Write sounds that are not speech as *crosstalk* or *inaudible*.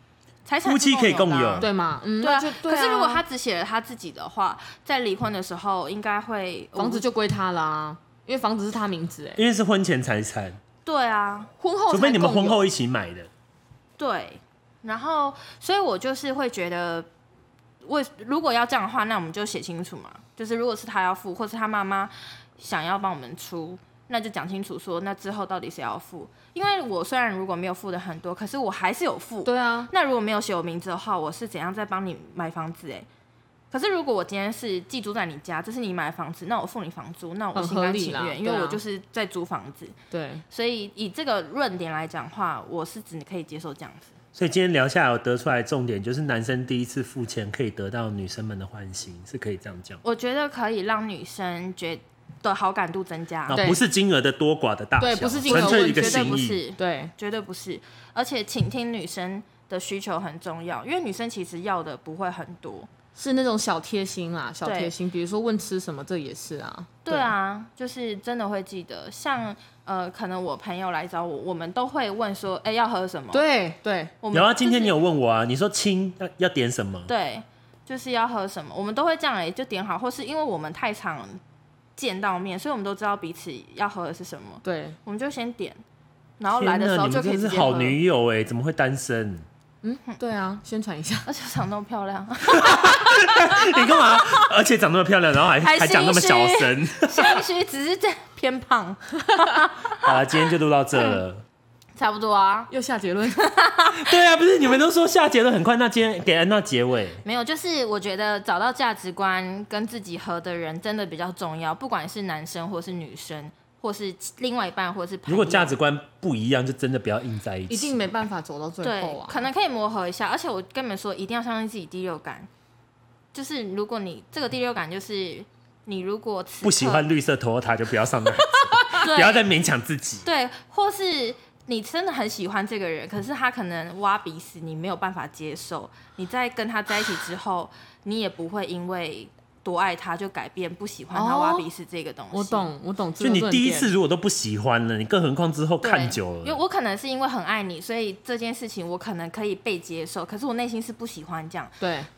财产夫是妻可以共共的有啊对吗？嗯，对啊那就对啊可是如果他只写了他自己的话，在离婚的时候应该会房子就归他啦，因为房子是他名字哎，因为是婚前财哦产，对啊，婚后才除非你们共有婚后一起买的，对。然后，所以我就是会觉得，为如果要这样的话，那我们就写清楚嘛。就是如果是他要付，或是他妈妈想要帮我们出，那就讲清楚说，那之后到底谁要付？因为我虽然如果没有付的很多，可是我还是有付。对啊，那如果没有写我名字的话，我是怎样在帮你买房子、欸？哎，可是如果我今天是寄住在你家，这是你买的房子，那我付你房租，那我很心合甘理情啦愿，因对为啊我就是在租房子。对，所以以这个论点来讲的话，我是只可以接受这样子。所以今天聊下来，我得出来的重点就是，男生第一次付钱可以得到女生们的欢心，是可以这样讲。我觉得可以让女生觉得好感度增加啊，，对不是金额的多寡的大小，对不是金额纯粹一问个绝题对心不意。是，对，绝对不是。而且倾听女生的需求很重要，因为女生其实要的不会很多。是那种小贴心啦，小对贴心，比如说问吃什么，这也是啊，对，啊，就是真的会记得，像呃，可能我朋友来找我，我们都会问说，哎、要喝什么？，对对，我们有啊，就是今天你有问我啊，你说亲要要点什么？对，就是要喝什么，我们都会这样哎、就点好，或是因为我们太常见到面，所以我们都知道彼此要喝的是什么，对，我们就先点，然后天来的时哪候你们就可以真直是接好喝女友哎、怎么会单身？ *laughs* 嗯，对啊，宣传一下， *laughs* *laughs* 而且长那么漂亮，啊你干嘛？而且长那么漂亮，然后还还还讲那么心虚小 *laughs* 声。心虚，只是这偏胖， *laughs* 好了，今天就录到这了。差不多啊。又下 *laughs* 结论，对啊，不是你们都说下结论很快，那今天给安娜结尾。没有，就是我觉得找到价值观跟自己合的人真的比较重要，不管是男生或是女生，或是另外一半，或是朋友如果价值观不一样，就真的不要硬在一起。一定没办法走到最对后，啊，可能可以磨合一下。而且我跟你们说，一定要相信自己第六感，就是如果你这个第六感就是你如果此刻不喜欢绿色头塔就不要上 *laughs* 那，对不要再勉强自己。对，或是你真的很喜欢这个人，可是他可能挖鼻屎，你没有办法接受。你在跟他在一起之 *sighs* 后，你也不会因为多爱他就改变不喜欢他哦挖鼻屎这个东西。我懂我懂，就你第一次如果都不喜欢了，你更何况之后对。看久因为了，我可能是因为很爱你，所以这件事情我可能可以被接受，可是我内心是不喜欢这样。对